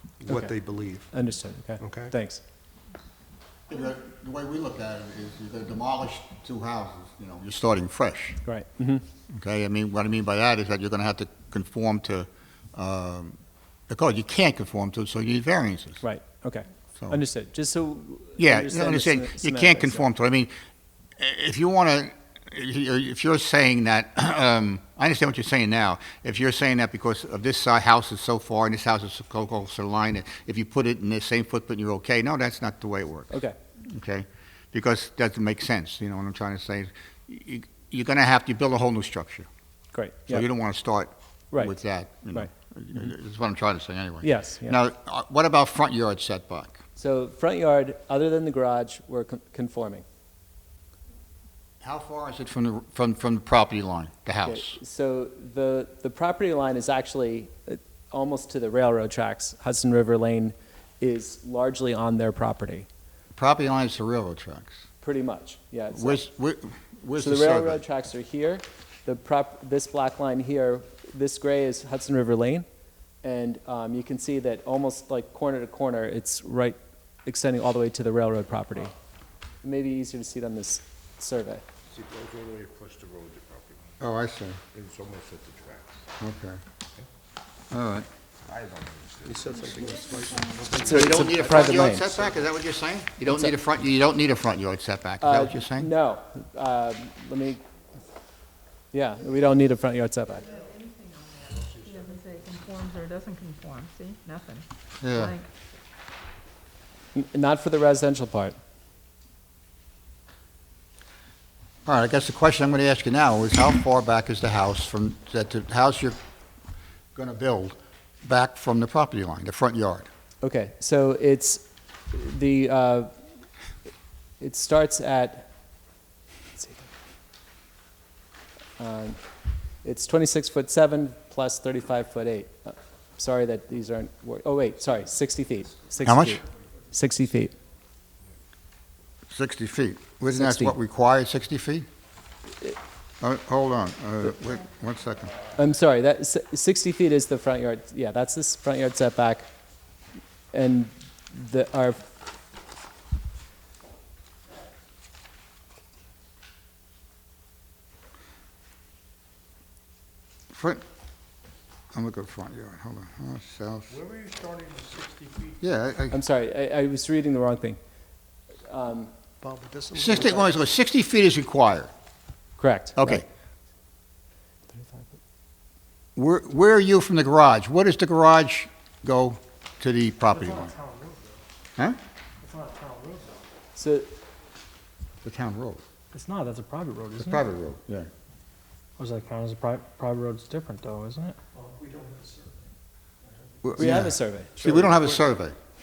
what Okay. they believe. Understood, okay. Okay. Thanks. The the way we look at it is you they demolished two houses, you know, you're starting fresh, Right, mhm, okay? I mean, what I mean by that is that you're going to have to conform to um, the code. You can't conform to, it, so you need variances. right, okay. So- Understood, just so. Yeah, you understand the sem- understand, you can't semantics, yeah. conform to, it. I mean, i- if you want to, if you're saying that, um, I understand what you're saying now, if you're saying that because of this si- house is so far and this house is so close to the line, and if you put it in the same footprint, you're okay, no, that's not the way it works. Okay, okay? Because that doesn't make sense, you know what I'm trying to say? You- You're going to have to build a whole new structure, great, so yeah. you don't want to start Right. with that, you know? Right. That's what I'm trying to say, anyway. Yes, yeah. Now, uh, what about front yard setback? So front yard, other than the garage, we're con- conforming. How far is it from the, from, from the property line, the Okay, house? So the, the property line is actually uh, almost to the railroad tracks. Hudson River Lane is largely on their property, Property line is the railroad tracks. pretty much, yeah. it's- Where's, where- where's So the the railroad survey? tracks are here, the prop, this black line here, this gray is Hudson River Lane, and um, you can see that almost like corner to corner, it's right extending all the way to the railroad property. It may be easier to see it on this survey. It goes all the way across the road, the property, Oh, I see, and it's almost at the tracks. okay. All right. I don't understand. You said something else, Mike? It's So a- you it's don't need a front private yard lane. setback, is that what you're saying? You don't need a front, you don't need a front yard setback, is Uh, that what you're saying? No, Um let me, yeah, we don't need a front yard setback. It doesn't say it conforms or doesn't conform, see, nothing. Yeah. Blank. N- Not for the residential part. All right, I guess the question I'm going to ask you now is how far back is the house from, that the house you're going to build back from the property line, the front yard? Okay, so it's the, uh, it starts at, let's see. Um, it's 26 foot 7 plus 35 foot 8. Uh, Sorry that these aren't, wor- oh wait, sorry, 60 feet. 60 much? feet. 60 feet. 60 feet. Isn't that 60. what required, 60 feet? Uh, Hold on, uh, wait, one second. I'm sorry, that, s- 60 feet is the front yard, yeah, that's this front yard setback. And the, our, Front, I'm looking at front yard, hold on, Uh, south, Where were you starting the sixty feet? yeah, I- I- I'm sorry, I, I was reading the wrong thing. Bob, it doesn't. 60, well, so 60 feet is required, Correct. okay. right. Where, where are you from the garage? Where does the garage go to the property line? Huh? So, The town road, It's not, that's a private road, it's isn't a it? private road, yeah. I was like, how is a private, private road's different though, isn't it? we have a survey. See, we surely. don't have a survey.